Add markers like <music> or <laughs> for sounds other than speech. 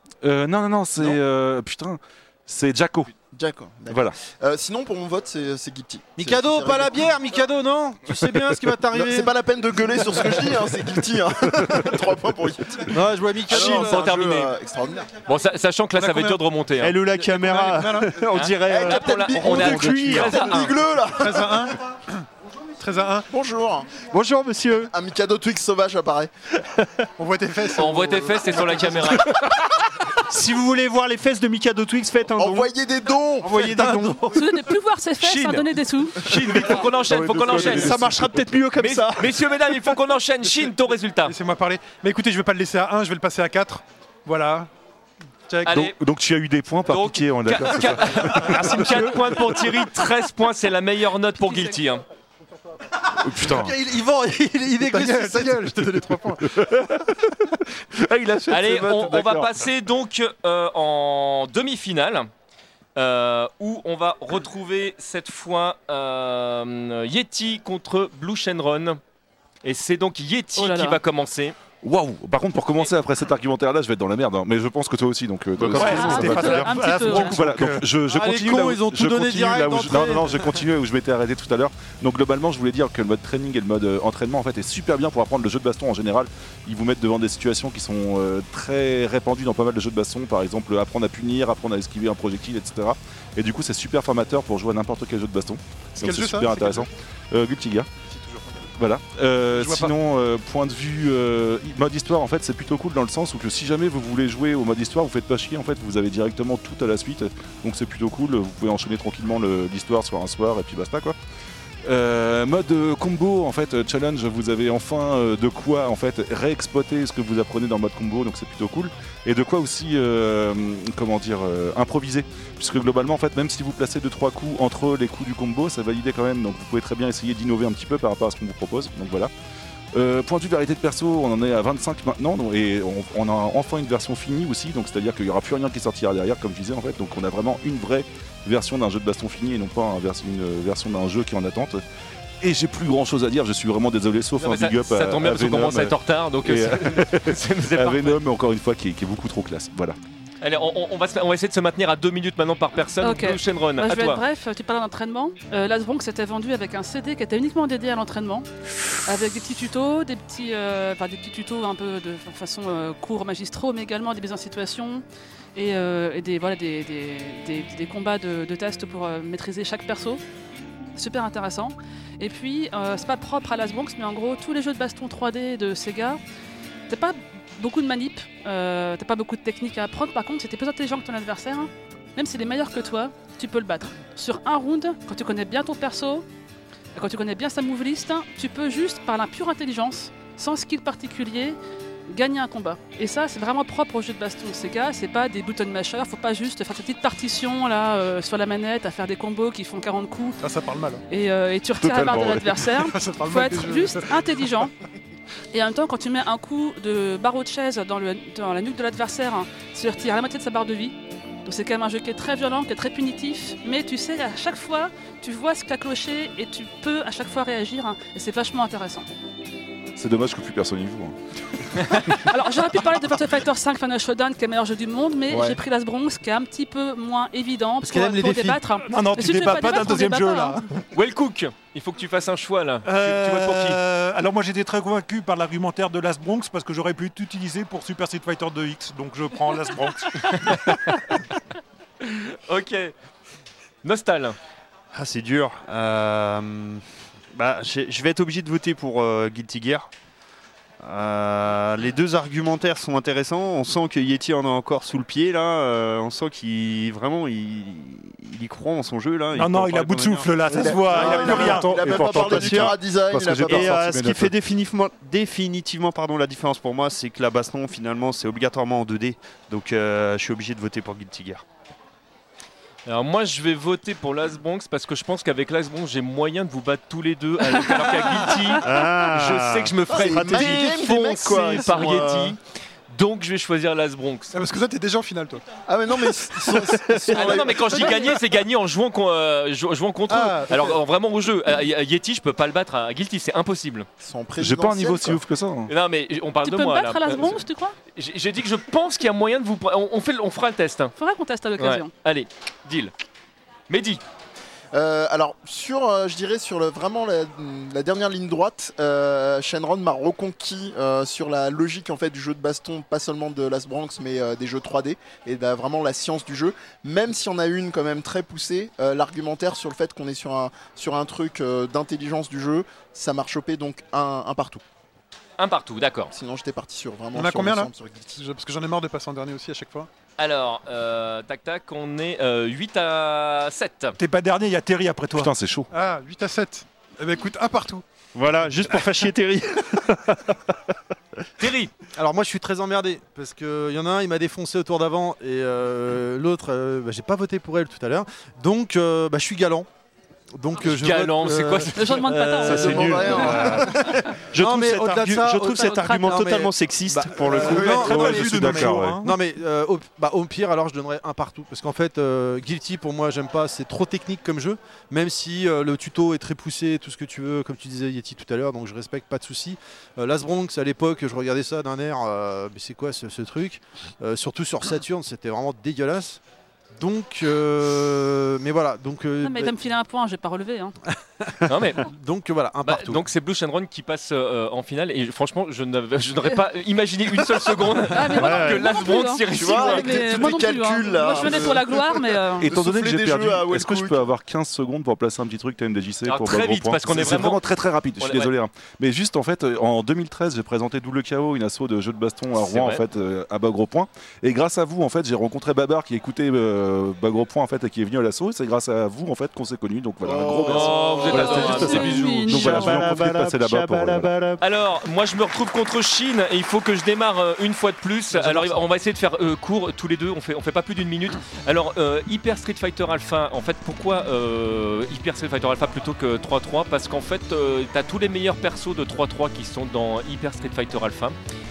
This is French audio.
Euh, non, non, non, c'est. Non. euh, putain, c'est Jacko. Jack. hein, d'accord. Voilà. Euh, sinon, pour mon vote, c'est c'est Guilty. C'est- Mikado, c'est- pas la bière, Mikado, non Tu sais bien ce qui va Non, t'arriver. C'est pas la peine de gueuler sur ce que je dis, hein, c'est Guilty. Hein. <laughs> 3 points pour Yeti. Non, je vois Mikado. Alors, là. c'est un jeu, terminer. euh, extraordinaire. Bon, sa- sachant que là, On a ça va être combien dur de remonter. hein. elle est où la caméra, <laughs> on Eh, dirait. euh, Captain on Hein l'a- Big- on est à- Captain cuit. à un. Bigleux, là 13 à 1. 13 à 1. Bonjour Bonjour monsieur. Un Mikado Twix sauvage apparaît. On voit tes fesses. On voit tes fesses, c'est sur la caméra. Si vous voulez voir les fesses de Mikado Twix, faites un don. Envoyez des dons Envoyez des dons. Si vous voulez ne plus voir ses fesses, Chine. hein, donnez des sous. faut qu'on enchaîne, faut qu'on enchaîne. Ça marchera peut-être mieux comme Mes- ça. Messieurs, mesdames, il faut qu'on <laughs> enchaîne. Chine, ton résultat. Laissez-moi parler. Mais écoutez, je vais pas le laisser à 1, je vais le passer à 4. Voilà. Check. Allez. Donc, donc tu as eu des points par Donc, piqué, <laughs> on est d'accord c'est ça 4 points pour Thierry, 13 points, c'est la meilleure note pour Guilty. hein. Oh, Putain. Il, il vend, <laughs> il, il Ta négocie gueule, sa ta gueule, je te donne les 3 points. Ah, Allez, on, on va passer donc euh, en demi-finale. euh, où on va retrouver cette fois euh, Yeti contre Blue Shenron. Et c'est donc Yeti Oh là là. qui va commencer. Waouh. Par contre, pour commencer après cet argumentaire-là, je vais être dans la merde. hein. Mais je pense que toi aussi, donc. euh, Donc, t'as- ouais, t'as- c'était t'as- pas t'as- clair. un petit Ah, peu, bon, ouais. coup, Voilà, voilà, donc je, je Ah, les continue cons, là où, ils ont tout je donné continue direct là où je- d'entrée. non, non, non, je continue où je m'étais arrêté tout à l'heure. Donc globalement, je voulais dire que le mode training et le mode euh, entraînement en fait est super bien pour apprendre le jeu de baston en général. Ils vous mettent devant des situations qui sont euh, très répandues dans pas mal de jeux de baston, par exemple apprendre à punir, apprendre à esquiver un projectile, etc. Et du coup, c'est super formateur pour jouer à n'importe quel jeu de baston. C'est Donc quel c'est jeu, ça super C'est quel intéressant. Euh, Guilty Gear. Voilà. Euh, Je vois pas. sinon, euh, point de vue euh, mode histoire, en fait, c'est plutôt cool dans le sens où que si jamais vous voulez jouer au mode histoire, vous faites pas chier. En fait, vous avez directement tout à la suite, donc c'est plutôt cool. Vous pouvez enchaîner tranquillement le- l'histoire sur un soir et puis basta quoi. Euh, mode euh, combo en fait euh, challenge vous avez enfin euh, de quoi en fait réexploiter ce que vous apprenez dans le mode combo donc c'est plutôt cool et de quoi aussi euh, comment dire euh, improviser puisque globalement en fait même si vous placez 2-3 coups entre les coups du combo ça va l'idée quand même donc vous pouvez très bien essayer d'innover un petit peu par rapport à ce qu'on vous propose donc voilà euh, point de vue variété de perso, on en est à 25 maintenant donc- et on, on a enfin une version finie aussi, donc c'est-à-dire qu'il n'y aura plus rien qui sortira derrière, comme je disais en fait. Donc on a vraiment une vraie version d'un jeu de baston fini et non pas un vers- une euh, version d'un jeu qui est en attente. Et j'ai plus grand chose à dire, je suis vraiment désolé, sauf Non, un mais ça, big up ça à, tombe bien à parce qu'on Venom, commence à être en retard. Donc, et, euh, <laughs> c'est- c'est- c'est à parfait. Venom, encore une fois, qui est, qui est beaucoup trop classe. Voilà. Allez, on, on- on va se- on va essayer de se maintenir à 2 minutes maintenant par personne. Ok. Blue Shenron, Moi, à je vais être toi. bref, tu parles d'entraînement. Euh, Las Bronx était vendu avec un CD qui était uniquement dédié à l'entraînement, avec des petits tutos, des petits, euh, enfin, des petits tutos un peu de fa- façon euh, cours magistraux, mais également des mises en situation et, euh, et des, voilà, des, des- des- des combats de, de tests pour euh, maîtriser chaque perso. Super intéressant. Et puis, euh, c'est pas propre à Las Bronx, mais en gros, tous les jeux de baston 3D de Sega, t'as pas beaucoup de manip, euh, t'as pas beaucoup de technique à apprendre. Par contre, si t'es plus intelligent que ton adversaire, même s'il est meilleur que toi, tu peux le battre. Sur un round, quand tu connais bien ton perso, et quand tu connais bien sa move list, tu peux juste, par la pure intelligence, sans skill particulier, gagner un combat. Et ça, c'est vraiment propre au jeu de baston de Sega, c'est pas des button mashers, faut pas juste faire cette petite partition là euh, sur la manette, à faire des combos qui font 40 coups Ah, ça parle mal. et, euh, et tu retires la barre de Totalement, ouais. l'adversaire. hein. Ça parle faut mal des être jeux. juste intelligent. Et en même temps, quand tu mets un coup de barreau de chaise dans, le- dans la nuque de l'adversaire, hein, tu lui retires la moitié de sa barre de vie. Donc c'est quand même un jeu qui est très violent, qui est très punitif. Mais tu sais, à chaque fois, tu vois ce qu'a cloché et tu peux à chaque fois réagir. hein, et c'est vachement intéressant. <laughs> C'est dommage que plus personne n'y joue. hein. Alors j'aurais pu parler de Virtua Fighter 5 Final Showdown, qui est le meilleur jeu du monde, mais Ouais. j'ai pris Las Bronx, qui est un petit peu moins évident Parce pour, qu'elle aime les pour défis. débattre. hein. Non, non, Mais tu si tu veux débats pas pas dans débattre, le on hein. deuxième débat jeu pas, là. Well Cook, il faut que tu fasses un choix là. Tu- Tu, votes pour qui Euh, alors moi j'étais très convaincu par l'argumentaire de Last Bronx parce que j'aurais pu t'utiliser pour Super Street Fighter 2X, donc je prends Last Bronx. <laughs> Ok. Nostal. Ah, c'est dur. Euh, bah, j'ai- je vais être obligé de voter pour euh, Guilty Gear. Euh, les deux argumentaires sont intéressants. On sent que Yeti en a encore sous le pied là. Euh, on sent qu'il vraiment il, il y croit en son jeu là. non, peut en non, il a parler bout de pendant une heure. souffle là, ça se Il voit, a- il il a a plus même rien. pas- il a Et même pas pourtant, parlé t'as du sûr. cara design, Parce il a que j'ai pas pas Et parlé- sorti euh, mes ce qui notes. fait définitivement, définitivement pardon, la différence pour moi, c'est que la baston finalement c'est obligatoirement en 2D. Donc euh, je suis obligé de voter pour Guilty Gear. Alors moi je vais voter pour Las Bronx parce que je pense qu'avec Las Bronx j'ai moyen de vous battre tous les deux alors <laughs> alors qu'à Guilty je sais que je me ferai Ah. c'est une magnifique game des mecs, quoi, défoncer ils par sont, euh, Yeti donc je vais choisir Las Bronx. Ah, parce que toi, t'es déjà en finale, toi. Ah, mais non, mais <laughs> ils sont- ils sont- Ah non, non, mais quand je dis gagner, c'est gagner en jouant, con- euh, jou- jouant contre Ah, eux. Alors euh, vraiment au jeu, Euh, Y- Yeti, je peux pas le battre à Guilty, c'est impossible. ils sont J'ai pas un présidentiels, niveau si quoi. ouf que ça. hein. Non mais on parle Tu de peux me moi battre à là. Las Bronx, tu crois J'ai j'ai dit que je pense qu'il y a moyen de vous. pr- On, on fait, le- on fera le test. hein. Faudra qu'on teste à l'occasion. Ouais. Allez, deal. Mehdi, Euh, alors sur, euh, je dirais sur le, vraiment la, la dernière ligne droite, euh, Shenron m'a reconquis euh, sur la logique en fait du jeu de baston, pas seulement de Las Bronx, mais euh, des jeux 3D et de la- vraiment la science du jeu. Même si on a une quand même très poussée, euh, l'argumentaire sur le fait qu'on est sur un sur un truc euh, d'intelligence du jeu, ça m'a chopé donc un, un partout. un partout, d'accord. Sinon j'étais parti sur vraiment. On a sur combien, là l'ensemble, sur Guilty. Je- Parce que j'en ai marre de passer en dernier aussi à chaque fois. Alors, euh, tac tac, on est euh, 8 à 7. T'es pas dernier, il y a Terry après toi. Putain, c'est chaud. Ah, 8 à 7. Eh ben écoute, un partout. <laughs> Voilà, juste pour faire chier <laughs> Terry. Terry, Alors moi je suis très emmerdé parce que il y en a un il m'a défoncé au tour d'avant et euh, l'autre euh, bah, j'ai pas voté pour elle tout à l'heure donc euh, bah, je suis galant donc euh, je galant, vote, c'est euh, quoi ce- Le jour demande pas Euh, tard. Ça, c'est demande nul. rien, Euh, <laughs> je Non, trouve mais cet, au-delà de argu- ça, je trouve au-delà cet de ça, argument non, mais- totalement sexiste Bah, pour le euh, coup. non, très non, mal mais- vu je suis de nos d'accord, jours, ouais. hein. Non mais euh, au, bah, au pire alors je donnerais un partout parce qu'en fait euh, Guilty pour moi j'aime pas c'est trop technique comme jeu même si euh, le tuto est très poussé tout ce que tu veux comme tu disais Yeti tout à l'heure donc je respecte pas de souci Euh, Las Bronx à l'époque je regardais ça d'un air euh, mais c'est quoi ce, ce truc Euh, surtout sur Saturn c'était vraiment dégueulasse donc euh, mais voilà donc euh, Non, mais il bah, va me filer un point, je vais pas relever. Hein. Non <laughs> mais donc euh, voilà un Bah, partout donc c'est Blue Shenron qui passe euh, en finale et franchement je n'avais- je n'aurais <laughs> pas imaginé une seule seconde Ah, mais moi non <laughs> que plus, moi Las non plus, Bronx hein. irait si Tu vois, loin. avec mais tes- tous moi tes non plus, calculs, hein. là, Moi je venais de- pour la gloire, mais euh, Étant de donné que souffler j'ai des perdu, jeux à est-ce que je Westbrook. peux avoir 15 secondes pour placer un petit truc TMDJC Alors, pour très Bob au vite, point parce qu'on est C'est vraiment- très très rapide, je suis Ouais, ouais. désolé. hein. Mais juste en fait, euh, en 2013, j'ai présenté Double KO, une assaut de jeux de baston à C'est Rouen en vrai. fait, euh, à bas gros point. Et grâce à vous, en fait, j'ai rencontré Babar qui écoutait euh, euh, Bagro Point en fait et qui est venu à l'assaut. Et C'est grâce à vous en fait qu'on s'est connus. Donc voilà, un gros merci. Oh, vous êtes Voilà, c'était adorables. juste à ces bisous. bisous. Donc voilà, je vais en profiter de Chabalabalab, passer là-bas pour. euh, voilà. chabalabalab. Alors, moi je me retrouve contre Chine et il faut que je démarre euh, une fois de plus. Alors, on va essayer de faire euh, court tous les deux, on fait, on fait pas plus d'une minute. Alors, euh, Hyper Street Fighter Alpha, en fait, pourquoi euh, Hyper Street Fighter Alpha plutôt que 3-3 Parce qu'en fait, euh, t'as tous les meilleurs persos de 3-3 qui sont dans Hyper Street Fighter Alpha.